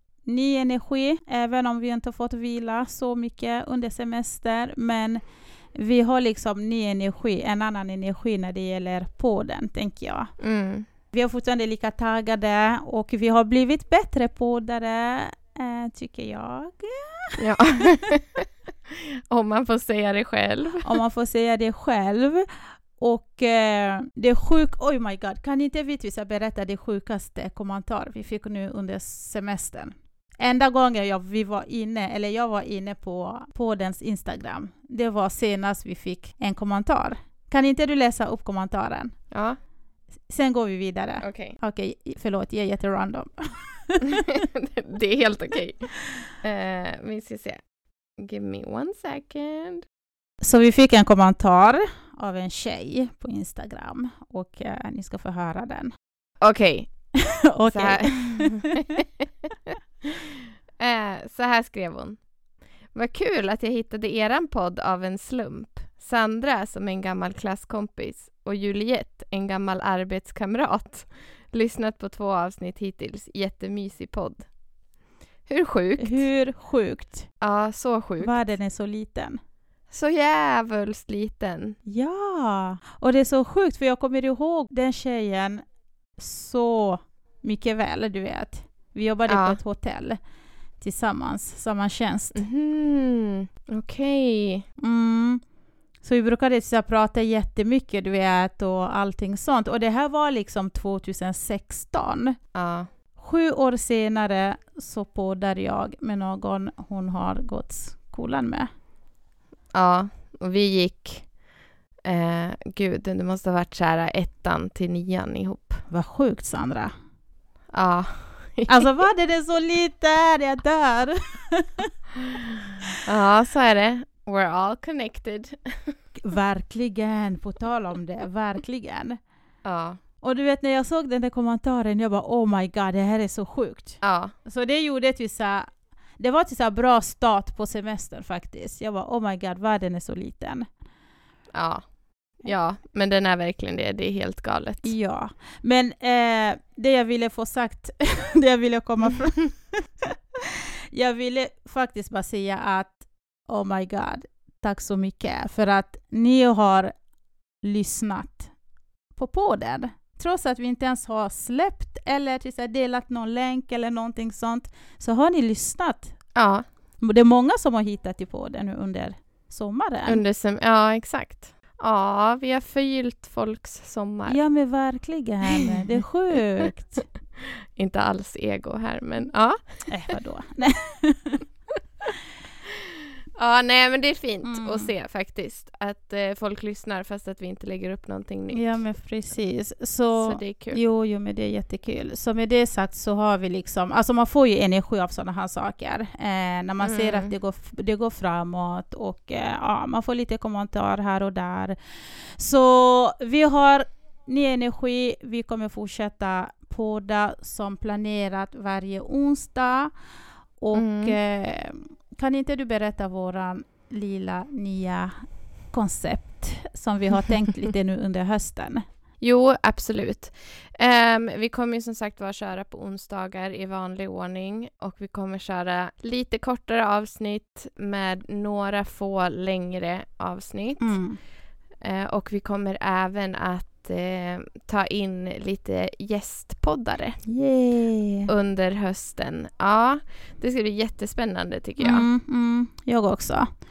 ny energi, även om vi inte fått vila så mycket under semester. Men vi har liksom ny energi, en annan energi när det gäller podden, tänker jag. Mm. Vi är fortfarande lika taggade och vi har blivit bättre poddare, eh, tycker jag. Ja. Om man får säga det själv. om man får säga det själv. Och eh, det sjuk... Oj my god, kan inte Vitvisa berätta det sjukaste kommentar vi fick nu under semestern? Enda gången jag, vi var inne, eller jag var inne på poddens Instagram, det var senast vi fick en kommentar. Kan inte du läsa upp kommentaren? Ja, Sen går vi vidare. okej. Okej, förlåt, jag är jätterandom. det är helt okej. Eh, vi ska se. Give me one second. Så vi fick en kommentar av en tjej på Instagram och eh, ni ska få höra den. Okej, så Okej. här. Eh, så här skrev hon. Vad kul att jag hittade eran podd av en slump. Sandra som en gammal klasskompis och Juliette en gammal arbetskamrat. Lyssnat på två avsnitt hittills. Jättemysig podd. Hur sjukt? Hur sjukt? Ja, så sjukt. Världen är så liten. Så jävulst liten. Ja, och det är så sjukt för jag kommer ihåg den tjejen så mycket väl, du vet. Vi jobbade Ja. Mm. på ett hotell tillsammans, samma tjänst. Mhm, Okej. Mm. Så vi brukade så här, prata jättemycket, du vet, och allting sånt. Och det här var liksom 2016. Ja. Sju år senare så poddar jag med någon hon har gått skolan med. ja, och vi gick... Eh, gud, det måste ha varit så här ettan till nian ihop. Vad sjukt, Sandra. Ja. Alltså, världen är så liten, jag dör! ja, så är det. We're all connected. Verkligen, på tal om det, verkligen. Ja. Och du vet när jag såg den där kommentaren, jag bara oh my god, det här är så sjukt. Ja. Så det gjorde att vi så det var ett så här bra start på semestern faktiskt. Jag bara oh my god, världen är så liten. Ja. Ja, men den är verkligen det. Det är helt galet. Ja, men eh, det jag ville få sagt, det jag ville komma från. jag ville faktiskt bara säga att oh my god, tack så mycket för att ni har lyssnat på podden. Trots att vi inte ens har släppt eller till så här delat någon länk eller någonting sånt, så har ni lyssnat. Ja, Det är många som har hittat till podden nu under sommaren. under sem- Ja, exakt. Ja, vi har förgyllt folks sommar. ja men verkligen, det är sjukt. Inte alls ego här, men ja. eh, vadå? Ja, nej men det är fint Mm. att se faktiskt. Att eh, folk lyssnar fast att vi inte lägger upp någonting nytt. Ja, men precis. Så, Så det är kul. jo, jo, men det är jättekul. Så med det sagt så har vi liksom, alltså man får ju energi av sådana här saker. Eh, när man ser Mm. att det går, f- det går framåt och eh, ja, man får lite kommentarer här och där. Så vi har ny energi, vi kommer fortsätta podda som planerat varje onsdag. Och eh, kan inte du berätta våran lilla nya koncept som vi har tänkt lite nu under hösten? Jo, absolut. Ehm, vi kommer ju som sagt vara köra på onsdagar i vanlig ordning och vi kommer köra lite kortare avsnitt med några få längre avsnitt. Mm. Eh, och vi kommer även att eh, ta in lite gästpoddare Mm. Yeah. under hösten. Ja, det ska bli jättespännande tycker jag. Mm, mm, jag också.